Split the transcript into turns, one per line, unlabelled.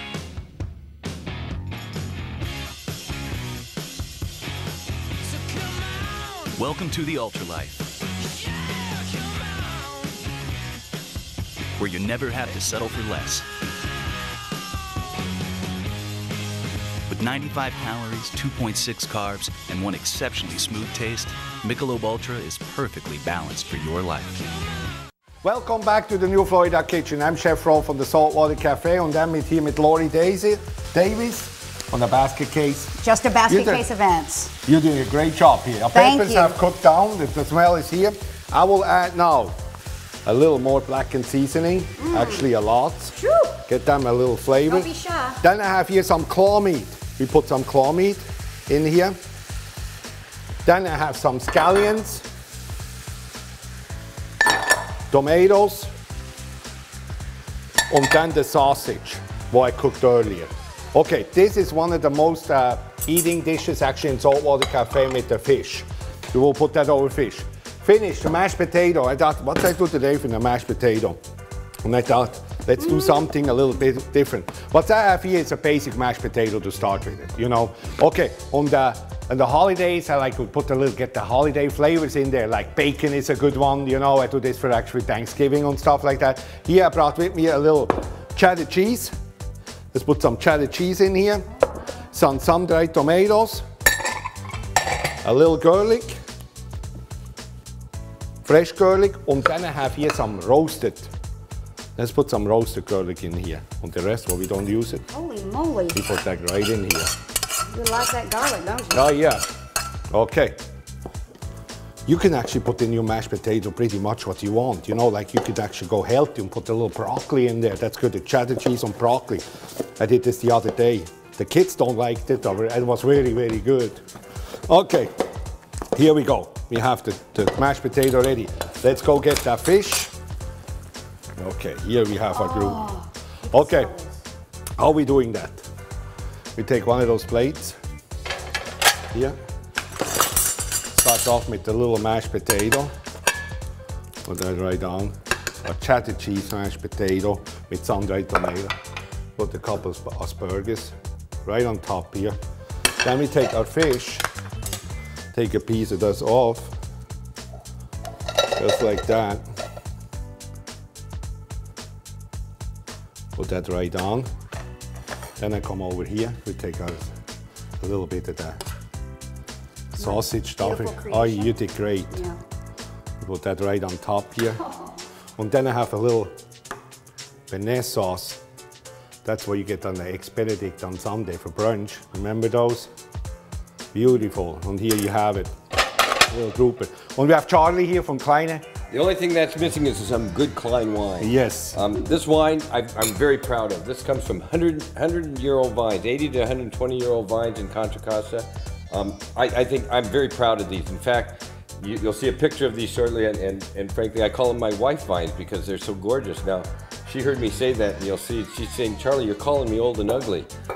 Welcome to the Ultralife. Where you never have to settle for less. With 95 calories, 2.6 carbs, and one exceptionally smooth taste, Michelob Ultra is perfectly balanced for your life.
Welcome back to the New Florida Kitchen. I'm Chef Rolf from the Saltwater Cafe dann mit hier mit Lori Daisy, Davis on the basket case.
Just a basket
did-
case events.
You're doing a great job here. Our
Thank
peppers
you.
have cooked down. The, the smell is here. I will add now a little more blackened seasoning. Mm. Actually, a lot. Get them a little flavor.
Don't be shy.
Then I have here some claw meat. We put some claw meat in here. Then I have some scallions, tomatoes, and then the sausage, what I cooked earlier. Okay, this is one of the most uh, eating dishes actually in Saltwater Cafe with the fish. We will put that over fish. Finished the mashed potato. I thought, what I do today for the mashed potato? And I thought, let's do something a little bit different. What I have here is a basic mashed potato to start with it, you know? Okay, on the, on the holidays, I like to put a little, get the holiday flavors in there, like bacon is a good one, you know? I do this for actually Thanksgiving and stuff like that. Here I brought with me a little cheddar cheese. Let's put some cheddar cheese in here, some sun-dried tomatoes, a little garlic, fresh garlic, and then I have here some roasted. Let's put some roasted garlic in here. And the rest, well, we don't use it.
Holy moly.
We put that right in here.
You like that garlic, don't you?
Oh, yeah. Okay. You can actually put in your mashed potato pretty much what you want. You know, like you could actually go healthy and put a little broccoli in there. That's good. The cheddar cheese on broccoli. I did this the other day. The kids don't like it. It was really, really good. Okay. Here we go. We have the, the mashed potato ready. Let's go get that fish. Okay, here we have our group. Oh, okay, how are we doing that? We take one of those plates here. Start off with the little mashed potato. Put that right down. A cheddar cheese mashed potato with sun-dried tomato. Put a couple of asparagus right on top here. Then we take our fish, take a piece of this off, just like that. Put that right on. Then I come over here, we take out a little bit of that sausage stuffing. Oh, you did great.
Yeah.
Put that right on top here. And then I have a little bearnaise sauce. That's what you get on the Eggs Benedict on Sunday for brunch. Remember those? Beautiful. And here you have it. A little group. And we have Charlie here from Cline.
The only thing that's missing is some good Cline wine.
Yes.
Um, this wine I, I'm very proud of. This comes from 100, 100 year old vines, 80 to 120 year old vines in Contra Costa. Um, I, I think I'm very proud of these. In fact, you, you'll see a picture of these shortly, and, and, and frankly, I call them my wife vines because they're so gorgeous. Now, she heard me say that, and you'll see she's saying, Charlie, you're calling me old and ugly.